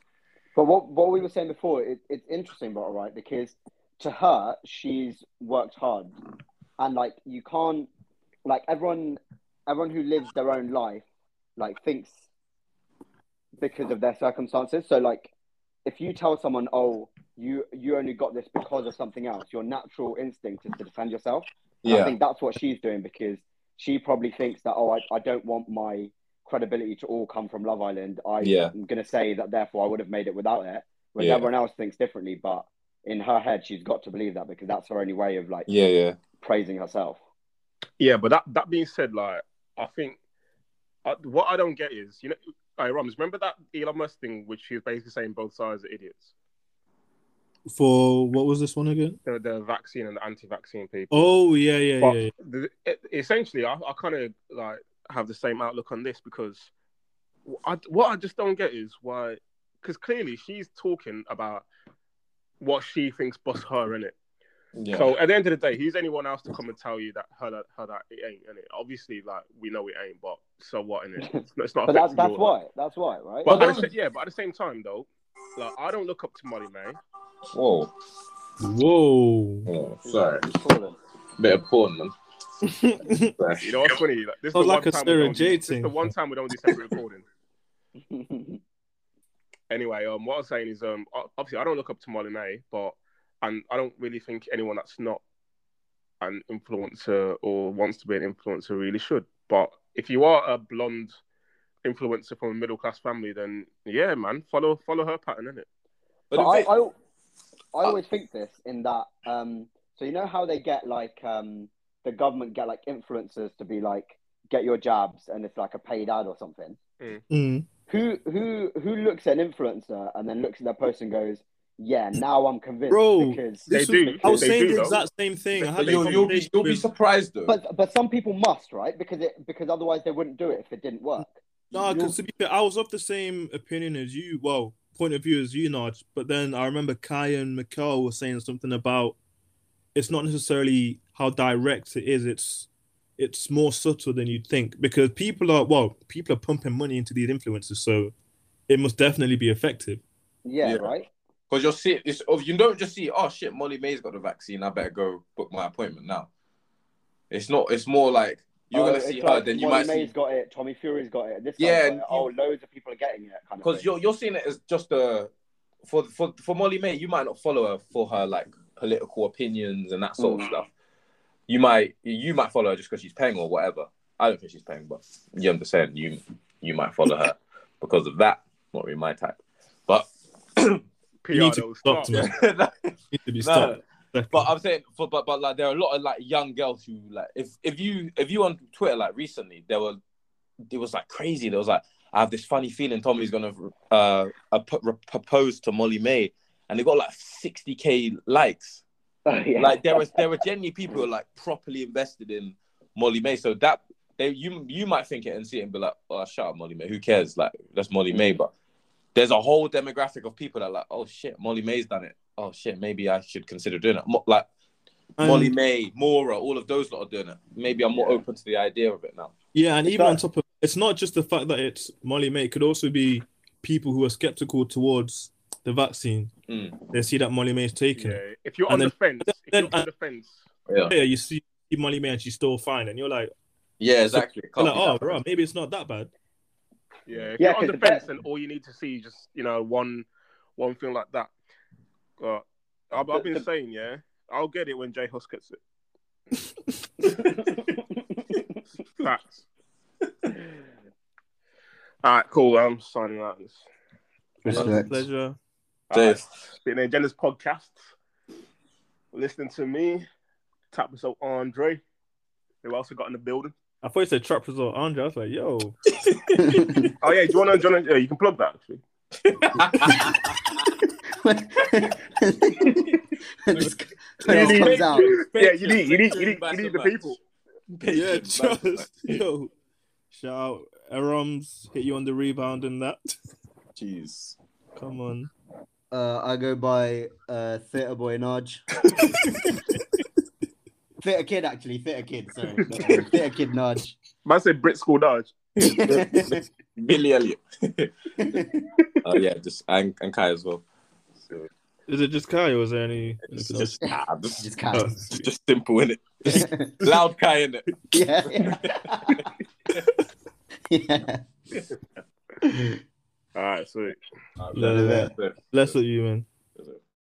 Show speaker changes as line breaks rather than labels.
But what what we were saying before, it, it's interesting, but right, because to her, she's worked hard, and like you can't, like everyone, everyone who lives their own life, like thinks because of their circumstances. So like, if you tell someone, oh, you you only got this because of something else, your natural instinct is to defend yourself. And I
Yeah.
think that's what she's doing because she probably thinks that, oh, I, I don't want my credibility to all come from Love Island. I,
Yeah.
am going to say that, therefore, I would have made it without it. Whereas
Yeah.
everyone else thinks differently. But in her head, she's got to believe that because that's her only way of like
Yeah. Yeah.
praising herself.
Yeah, but that that being said, like I think I, what I don't get is you know, like, Rums, remember that Elon Musk thing, which he was basically saying both sides are idiots,
For what was this one again?
the, the vaccine and the anti-vaccine people.
Oh yeah, yeah,
but
yeah.
the, e- essentially, I, I kind of like have the same outlook on this because I, what I just don't get is why, because clearly she's talking about what she thinks busts her in it.
Yeah.
So at the end of the day, who's anyone else to come and tell you that her that, her that it ain't in it? Obviously, like we know it ain't, but so what in it? It's not. It's not
But that's,
affecting
that's
your life.
why. That's why, right?
But
Well,
at the,
that
sa- yeah, but at the same time though, like I don't look up to Molly May.
Whoa.
Whoa.
Oh, sorry.
Who's calling?
Bit of porn, man.
You know what's funny? Like, this is the
Sounds
one
like a
time we
Sarah
don't do-
Jade
this is the
thing.
one time we don't do separate recording. Anyway, um, what I was saying is, um, o- obviously I don't look up to Molly May, but and I don't really think anyone that's not an influencer or wants to be an influencer really should. But if you are a blonde influencer from a middle class family, then yeah, man, follow follow her pattern, innit?
But
But I,
if it-
I, I always think this in that. Um, so you know how they get like um, the government get like influencers to be like get your jabs, and it's like a paid ad or something.
Mm.
Who who who looks at an influencer and then looks at their post and goes, "Yeah, now I'm convinced."
Bro.
because
They
This was-
do.
I was
they
saying
do,
the
though.
exact same thing. I
but
had a
you'll, you'll be
conversation
you'll be
with-
surprised though.
but but some people must right because it because otherwise they wouldn't do it if it didn't work.
No,
You'll-
because to be fair, I was of the same opinion as you. Well, point of view as you, Naj. But then I remember Kai and Mikel were saying something about it's not necessarily how direct it is. It's it's more subtle than you'd think because people are well, people are pumping money into these influencers, so it must definitely be effective.
Yeah,
Yeah.
right.
Because you'll see it's oh, you don't just see, oh shit, Molly May's got the vaccine, I better go book my appointment now. It's not it's more like you're
Oh,
gonna
it's
see her,
like
then you
Molly
might
May's
see
got it. Tommy Fury's got it. This
Yeah,
yeah,
and
oh, loads of people are getting it. Kind of
because
thing.
you're you're seeing it as just a for for for Molly May, you might not follow her for her like political opinions and that sort of
Mm.
stuff. You might you might follow her just because she's paying or whatever. I don't think she's paying, but you understand. You you might follow her because of that. Not really my type, but
PR
You need to
though,
stop
start.
to Need to be stopped.
But I'm saying, for, but but like there are a lot of like young girls who like if if you if you on Twitter like recently there were it was like crazy. There was like I have this funny feeling Tommy's gonna uh, uh pro- re- propose to Molly May, and they got like 60k likes.
Oh, yeah.
Like there was there were genuinely people who are like properly invested in Molly May. So that they you you might think it and see it and be like, oh shut up Molly May, who cares? Like that's Molly May, but there's a whole demographic of people that are like, oh shit, Molly May's done it. Oh shit, maybe I should consider doing it. Mo- Like
And-
Molly May, Mora, all of those lot are doing it. Maybe I'm more
Yeah.
open to the idea of it now.
Yeah, and
It's
even on
like-
top of it's not just the fact that it's Molly May, it could also be people who are skeptical towards the vaccine.
Mm.
They see that Molly May is taking
Yeah.
it.
If you're
And
on
then-
the fence, if
then-
you're on the fence,
Yeah, you see Molly May and she's still fine, and you're like,
Yeah, exactly. It
you're
can't
like
be
oh,
that
bro, maybe it's not that bad.
yeah, if
Yeah,
you're on
'cause
the
the bet-
fence, then all you need to see is just you know one one thing like that. But I've, I've been saying, yeah, I'll get it when Jay Huss gets it. Facts. All right, cool. I'm signing out.
Respect.
Pleasure.
All right.
Cheers.
Spitting Agendas podcast. Listening to me. Tap myself Andre. Who else we got in the building?
I thought you said trap result, Andre. I was like, yo,
Oh yeah, do you want to? Do you, wanna, yeah, you can plug that actually.
Just- just comes out.
Yeah, you need, you need, you need, you need the people.
yeah,
Patience, man.
trust, yo. Shout out, Aroms, hit you on the rebound and that.
Jeez.
Come on.
Uh, I go by uh, Theatre Boy Nudge. Theatre Kid, actually. Theatre Kid, sorry. um, Theatre Kid Nudge.
Man said Brit School Dodge.
Billy Elliot. Oh yeah, just and, and Kai as well. So,
Is it just Kai or was there any?
it's just, ah, just
Just cat.
just simple in it. Loud Kai in it.
yeah. yeah.
All right, sweet.
Look at that. Bless up you,